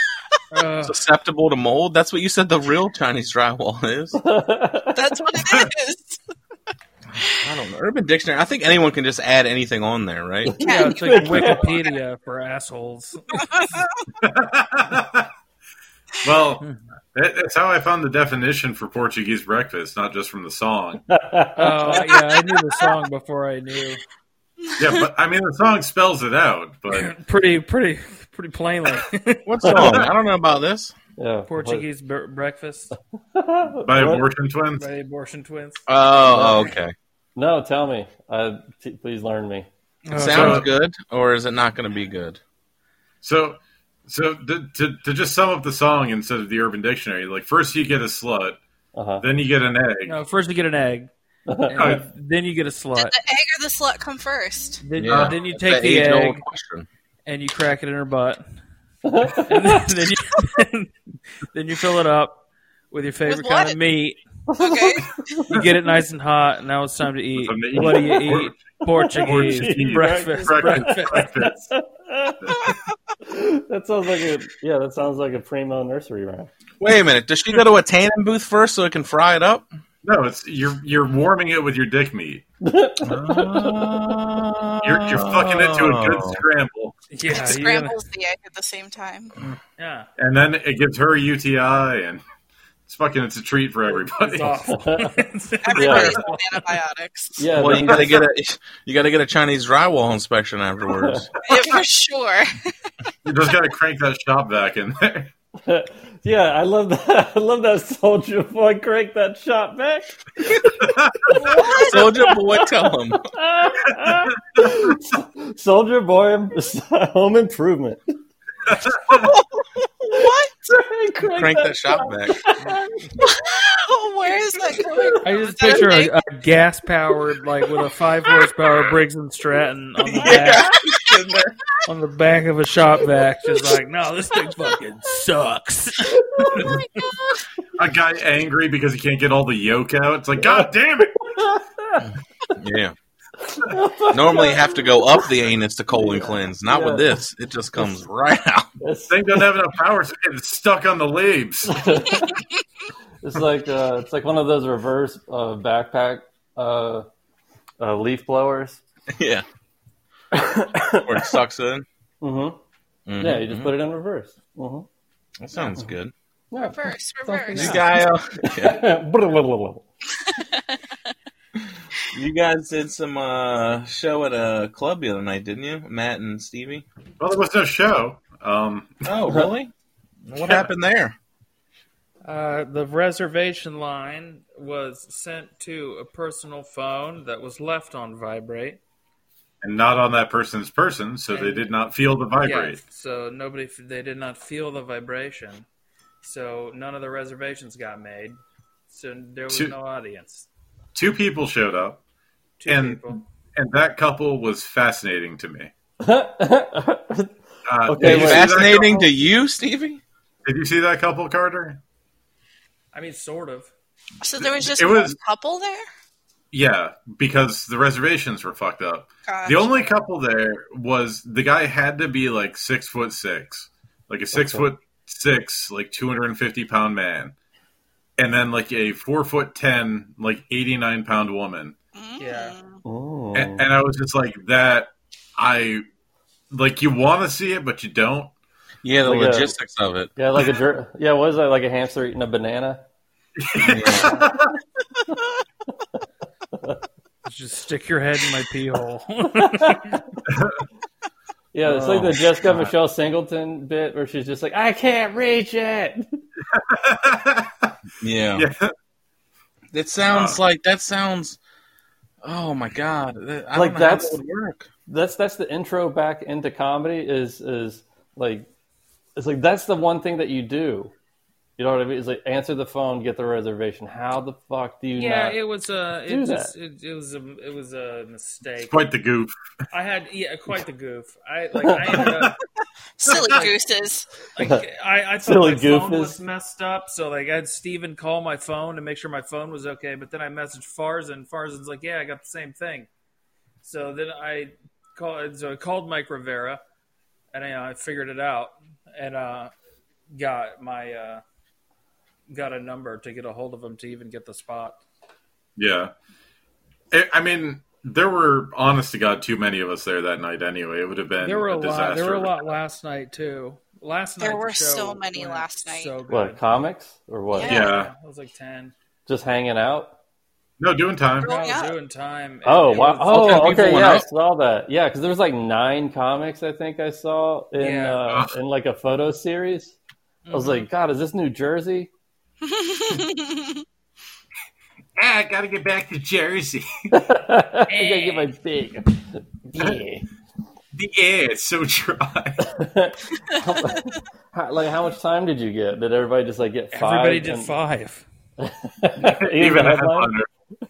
Uh, susceptible to mold? That's what you said the real Chinese drywall is. That's what it is. I don't know. Urban Dictionary. I think anyone can just add anything on there, right? yeah, it's like Wikipedia for assholes. well, that, that's how I found the definition for Portuguese breakfast, not just from the song. Oh yeah, I knew the song before I knew. Yeah, but I mean the song spells it out, but Pretty, pretty, pretty plainly. What's wrong? I don't know about this. Yeah. Portuguese b- breakfast by What? abortion twins. by the abortion twins. Oh, okay. No, tell me. Uh, t- please learn me. Oh, Sounds so- good, or is it not going to be good? So, so to, to to just sum up the song instead of the Urban Dictionary, like first you get a slut, Uh-huh. then you get an egg. No, first you get an egg, and then you get a Did slut. the egg or the slut come first? Then, Yeah. then uh, you It's take that the age-old egg question. and you crack it in her butt, and then, then you then you fill it up with your favorite With kind what? of meat. Okay. You get it nice and hot, and now it's time to eat. Something to What do eat. you eat? Portuguese, Portuguese breakfast. Breakfast, breakfast. breakfast. that sounds like a yeah. That sounds like a primo nursery rhyme. Wait a minute. Does she go to a tanning booth first so it can fry it up? No, it's you're you're warming it with your dick meat. You're you're fucking it to a Oh. good scramble, Yeah, it you're gonna- scrambles the egg at the same time. yeah. and then it gives her a UTI, and it's fucking it's a treat for everybody. It's awful. Everybody's on antibiotics. Yeah, Well, but you you gotta get a you gotta get a Chinese drywall inspection afterwards. Yeah, for sure. You just gotta crank that shop back in there. yeah, I love that. I love that soldier boy. Crank that shot back. Soldier boy, tell him. soldier boy, home improvement. What? crank, Crank that shop back. Where is that coming from? I Is just that a picture uh, thing? a, a gas powered, like with a five horsepower Briggs and Stratton on the back, on the back of a shop vac, just like, no, this thing fucking sucks. Oh my god. A guy angry because he can't get all the yolk out. It's like, God damn it! Yeah. Normally you have to go up the anus to colon cleanse. Not with this. It just comes right out. It's, Thing doesn't have enough power, so it's stuck on the leaves. it's like uh, it's like one of those reverse uh, backpack uh, uh, leaf blowers. Yeah. Where it sucks in. hmm Mhm. Yeah, you just put it in reverse. hmm That sounds good. Yeah. Reverse, Something You reverse. Yeah. guy, uh, yeah. yeah, you guys did some uh, show at a club the other night, didn't you, Matt and Stevie? Well, there was no show. Um, Oh, really? What happened there? Uh, the reservation line was sent to a personal phone that was left on vibrate. and not on that person's person, so they did not feel the vibrate. Yes, so nobody, they did not feel the vibration. So none of the reservations got made. So there was Two- no audience. Two people showed up, Two And- people. and that couple was fascinating to me. Uh, Okay, did you wait. see that Fascinating couple? to you, Stevie? Did you see that couple, Carter? I mean, sort of. So there was just It one was- couple there? Yeah, because the reservations were fucked up. Gosh. The only couple there was the guy had to be like six foot six, like a six foot six, like two hundred and fifty pound man, and then like a four foot ten, like eighty nine pound woman. Mm. Yeah. Oh. A- And, I was just like that. I like you want to see it, but you don't. Yeah, the Like a- logistics of it. yeah, like a jer- yeah. What is that? Like a hamster eating a banana? Just stick your head in my pee hole. Yeah, it's like Oh, the Jessica God. Michelle Singleton bit where she's just like, I can't reach it. Yeah. yeah, It Uh, sounds like that sounds. Oh my god! That- I Like, don't know that's- how that would work. That's that's the intro back into comedy. Is is like it's like that's the one thing that you do You know what I mean? It's like answer the phone, get the reservation. How the fuck do you yeah, not? it was a do it, just, it, it was a it was a mistake. Quite the goof. I had yeah, quite the goof. I like I ended up Silly gooses. Like, I, I thought Silly my phone goofus. was messed up, so like I had Steven call my phone to make sure my phone was okay. But then I messaged Farzan. Farzan's like, "Yeah, I got the same thing." So then I called. So I called Mike Rivera, and I, I figured it out, and uh, got my uh, got a number to get a hold of him to even get the spot. Yeah. I- I mean, there were, honest to God, too many of us there that night anyway. It would have been There were a, disaster. lot. There were a lot last night too. Last night There the were show so many went last night. So good. what comics or what? Yeah. Yeah. it was like ten. Just hanging out. No, doing time. Growing Now up. doing time. Oh It wow! was- Oh Okay, okay, people yeah, I went saw that. Yeah, because there was like nine comics I think I saw in Yeah. uh, in like a photo series. I was like, God, is this New Jersey? Ah, gotta get back to Jersey. I gotta get my big. Yeah. The air is so dry. How- like, how much time did you get? Did everybody just like get five? Everybody did and- five. Even the headline?